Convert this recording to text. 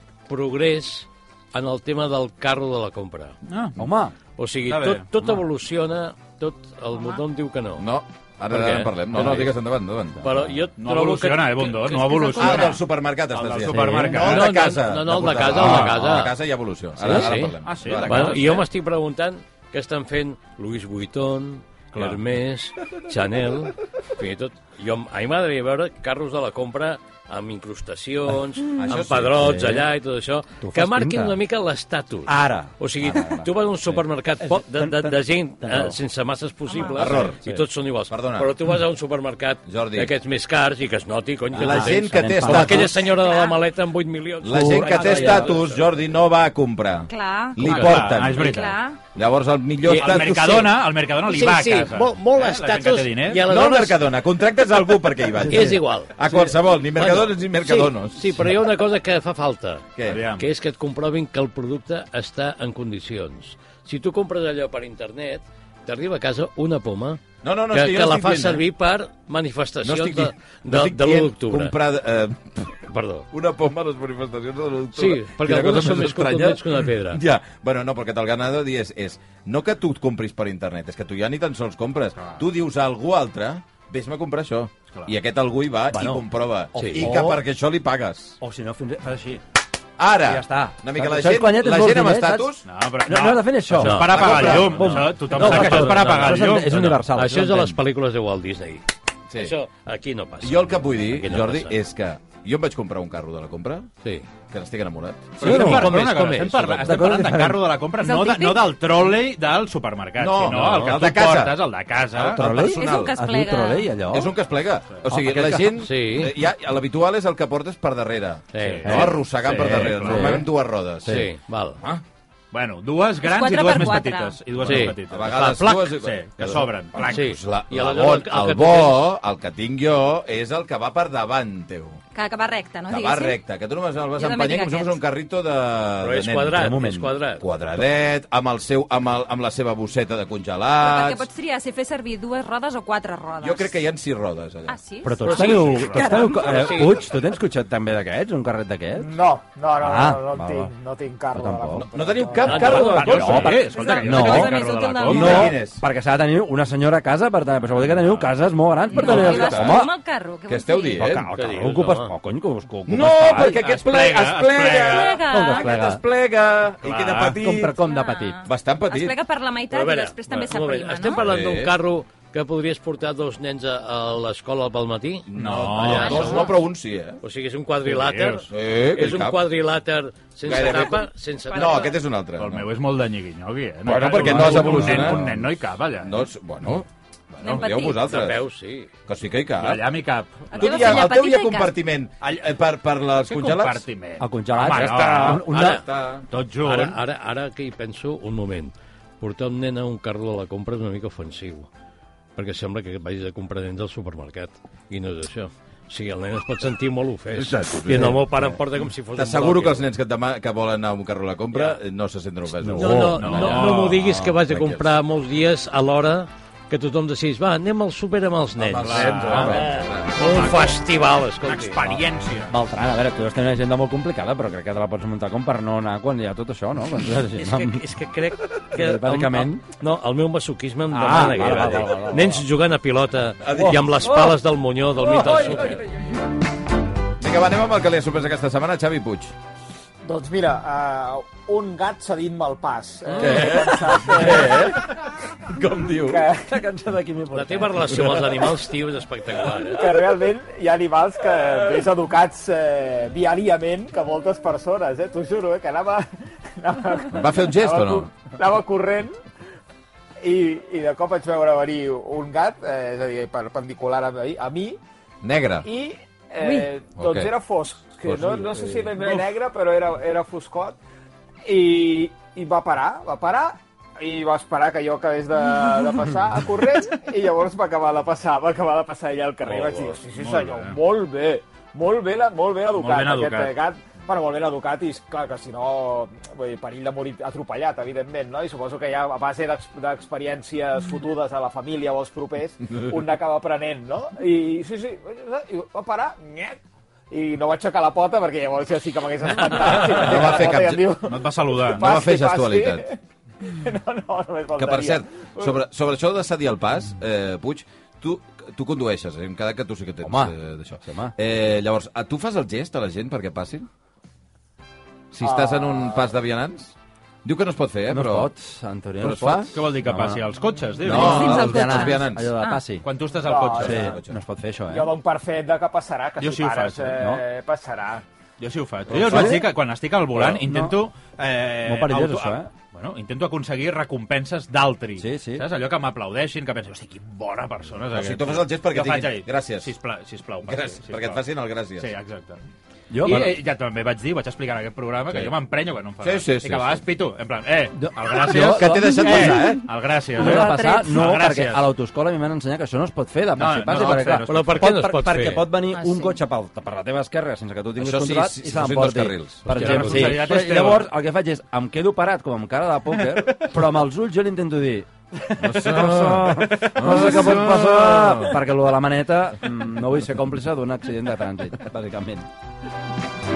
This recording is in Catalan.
progrés en el tema del carro de la compra. Home, O sigui, Està bé, tot, tot evoluciona, tot el Modon diu que no. No, ara Per què? Ah. en parlem. No, no, digues endavant, endavant. Però jo No trobo evoluciona, que, eh, Bondó, que- no Ah, evoluciona. del supermercat estàs del dient. supermercat. No, el No, de no, casa. no, no, el de portar. casa, el de Ah, casa. El de casa hi ha evolució. Ara, Sí? ara Sí. parlem. Ah, sí, Va, de Bueno, casa. jo m'estic preguntant què estan fent Louis Vuitton, Clar. Hermès, Chanel, fins i tot... Jo, a mi m'agradaria veure carros de la compra amb incrustacions, amb sí. pedrots Sí. allà i tot això, Tu fas Ah. que marquin pinta. una mica l'estatus. Ara. O sigui, tu vas a un supermercat poc de, de, de gent eh, sense masses possibles Error. i tots són iguals. Perdona. Però tu vas a un supermercat Jordi. d'aquests més cars i que es noti, cony, que La tu gent tens. que té Com Com aquella estatus... senyora de la maleta amb 8 milions. La gent que té estatus, Jordi, no va a comprar. Clar. Li Clar, porten. ah, és veritat. Clar. Llavors, el millor I el El estatus... Mercadona, el Mercadona li Sí, va a sí, casa. molt- molt Eh, la gent que té estatus diners. i a la- No el Aleshores- Mercadona, contractes algú perquè hi vagi. És igual. A qualsevol, ni Mercadones ni Mercadonos. Sí, sí, però hi ha una cosa que fa falta, Què? Aviam. que és que et comprovin que el producte està en condicions. Si tu compres allò per internet, t'arriba a casa una poma No, no, no, que, és que jo que no la estic fa dient, eh? servir per No manifestacions estic, de, dient- de, no estic de l'1 dient d'octubre. comprar eh, Perdó. una poma a les manifestacions de l'1 Sí, d'octubre. perquè Quina algunes cosa són més estranya. contundents que una pedra. Ja, bueno, no, perquè el que anava a dir és, és no que tu et compris per internet, és que tu ja ni tan sols compres. Tu dius a algú altre, vés-me a comprar això. I aquest algú hi va Bueno, i comprova. o- I que perquè això li pagues. o si no, fins, fas així. Ara, Ja està. una mica Això la és gent, quan ja tens la molts gent amb diners, estatus... No, però No, no has de fer això. Això No. és per No, apagar la llum. compra. Això, tothom No, sap que això és per no, apagar això la és- llum. és universal, No, no. això Això és ho a les entenc. pel·lícules de Walt Disney. Sí. Això aquí no passa. Jo el que vull dir, Aquí no Jordi, passa. és que jo em vaig comprar un carro de la compra, Sí. que n'estic enamorat. Però estem parlant- no? Com és, perdona, com que és? estem parlant- Estem D'acord, parlant de diferent. carro de la compra, És el no, de, típic? no del tròlei del supermercat, No, sinó no, el que el tu de casa. portes, el de casa. El tròlei? És un que es Es diu plega. trolei, allò? És un que es plega. O sigui, aquell la que- gent... Sí. eh, Ja, L'habitual és el que portes per darrere. Sí. No arrossegant Sí, per darrere. clar. Normalment dues rodes. Sí, val. Ah, Bueno, dues grans i quatre dues per més quatre. petites. I dues Sí. més a petites. vegades Clar, plac. dues... Sí, que s'obren. Blanc. Sí. Pues la, I la, aleshores bon, el, que tu bo, el que tinc jo, és el que va per davant teu. Que, que va recte, no? que va Diguéssim. recte, que tu només el vas Jo també empenyent tinc com si fos aquest. un carrito de... Però de és nen. quadrat, Un moment. és quadrat. Quadradet, amb, el seu, amb, el, amb la seva bosseta de Però perquè congelats... pots triar si fer servir dues rodes o quatre rodes. Jo crec que hi ha sis rodes, allà. Ah, sí? Però tots sí, teniu... sí, Tots teniu Caram, eh, sí. Puig, tu tens cotxet també d'aquests? Un carret d'aquests? No, no, no, Ah, no, no, no, va, tinc, va. no tinc Jo carro de la tampoc. compra. No teniu cap No, carro de no, la no, compra? no, Eh? Escolta, que No. jo És tinc la el més carro de útil la compra. del No, món. Quin és? perquè s'ha de tenir una senyora a casa, per tant, però vol dir que teniu cases molt grans per No, tenir... i vas home, amb el carro, què Què vols esteu dir? dient? el ca- el Què carro dius, ocupes... home? Oh, cony, que us- que ocupes No, espai. perquè aquest Es ple plega, es es plega, plega. Plega. Com que es Aquest plega? es plega i Clar. queda petit. Com per com de Ah. petit. Bastant petit. Es plega per la meitat Però a veure, i després també un moment, s'aprima, Estem no? parlant d'un Sí. carro que podries portar dos nens a, a l'escola pel matí? No, Ah, no. dos no, però un sí, eh? O sigui, és un quadrilàter? Dios. Sí, que és un cap. quadrilàter sense Gairebé tapa? com- Sense tapa? No, aquest és un altre. El no. meu és molt de nyigui-nyogui, eh? Bueno, hi cap- perquè un- no has un nen- evolucionat. Un nen no hi cap, allà. No, és- bueno, Nen Ho dieu petit. vosaltres. De peus, sí. Que sí que hi cap. Allà m'hi cap. El Tu teu hi ha, fill el teu hi petit ha i cas. compartiment eh, per, per les Què congelats? Ah, compartiment? El congelat, Home, ja no. està. Un- Una- Ara, Tot junt. eh? Ara, ara, ara que hi penso, un moment. Portar un nen a un carro de la compra és una mica ofensiu, perquè sembla que vagis a comprar nens al supermercat, i no és això. O sigui, el nen es pot sentir molt ofès. Exacte. I el meu pare em porta com si fos un T'asseguro que bròquil. els nens que, et demà, que volen anar a un carro a la compra eh, no se senten ofesos. No, no, no, no, no m'ho diguis que vas a Tranquils. comprar molts dies a l'hora que tothom decidís, va, anem al súper amb els nens. els nens, Home, un festival, escolti. Experiència. Valtran, a veure, tu has tenir una agenda molt complicada, però crec que te la pots muntar com per no anar quan hi ha tot això, no? Quan És que, és que crec que... el- Bàsicament. el- no, el meu masoquisme em Ah, demana que... val, val, val, val, val. Nens jugant a pilota i amb les pales del Muñó del mig del súper. Vinga, va, anem amb el que li ha sorprès aquesta setmana, Xavi Puig. Ah. Doncs mira, uh, un gat cedint-me el pas. Eh? He pensat que, Com diu? que, La cançó d'aquí m'hi La teva relació amb els animals, tio, és espectacular. Eh? que realment hi ha animals que més educats eh, diàriament que moltes persones, eh? T'ho juro, eh? Que anava... anava Va fer un gest o no? cor- Anava corrent i, i de cop vaig veure venir un gat, eh, és a dir, perpendicular a mi, a mi Negre. i eh, Ui. doncs Ok. era fosc. Que Fosc. no, no sé si ben bé negre, però era, era foscot. I, I va parar, va parar, i va esperar que jo acabés de, de passar a corrent, i llavors va acabar de passar, va acabar de passar allà al carrer. Molt Vaig dir, bo, sí, sí, molt senyor, bé. molt bé, molt bé, la- molt ben educat, ben aquest educat. eh, gat. Bueno, molt ben educat, i és clar que si no, vull dir, perill de morir atropellat, evidentment, no? I suposo que ja a base d'ex- d'experiències fotudes a la família o als propers, un acaba aprenent, no? I sí, sí, i va parar, nyec, i no va aixecar la pota perquè llavors ja sí que m'hagués espantat. Si No va fer cap ge- No et va saludar. No va fer gestualitat. No, no, només faltaria. Que, per cert, sobre, sobre això de cedir el pas, eh, Puig, tu, tu condueixes, hem quedat que tu sí que tens Home. eh, d'això. Sí, home. eh, llavors, a, tu fas el gest a la gent perquè passin? Si estàs en un pas de vianants? Diu que no es pot fer, eh, Ah. No es però... pot, Antonio, no Però es es fa? pot. Què vol dir que passi? Els cotxes, dius? No, Fins al els vianants, cotxe. vianants. Allò de passi. Quan tu estàs al No, cotxe. Sí, no, no es pot fer això, Jo eh? dono per fet de que passarà, que Jo si sí ho pares, faig, eh, passarà. Jo sí ho faig. Jo us vaig dir que quan estic al volant intento... Eh, Molt perillós, això, eh? Bueno, intento aconseguir recompenses d'altri. Sí, sí. Saps? Allò que m'aplaudeixin, que penso, hosti, que bona persona és O aquest. sigui, tu fas el gest perquè Jo faig diguin, ahí, "Gràcies". Sisplau, sisplau. per Gràcies, fi, perquè et sisplau. facin el gràcies. Sí, exacte. Jo, I bueno, eh, ja també vaig dir, vaig explicar en aquest programa, que Sí. jo m'emprenyo quan no em fa Sí, res. sí, I sí, que a vegades sí. pito, en plan, eh, el Jo- gràcies... Que t'he deixat passar, eh? El gràcies, No eh? va passar, no, No, gràcies. perquè a l'autoscola a mi m'han ensenyat que això no es pot fer, de passi, no passi, es pot perquè, fer, clar, no es Però per què no es pot fer? perquè pot venir Ah, un sí. cotxe pel, per la teva esquerra sense que tu tinguis Això sí, controlat sí, i sí, se sí, l'emporti. dos carrils. Per Hòstia, exemple, la sí. responsabilitat és teva. Llavors, el que faig és, em quedo parat com amb cara de pòquer, però amb els ulls jo l'intento dir, no sé, no sé, no sé què pot passar, perquè lo de la maneta mm, no vull ser còmplice d'un accident de trànsit, bàsicament.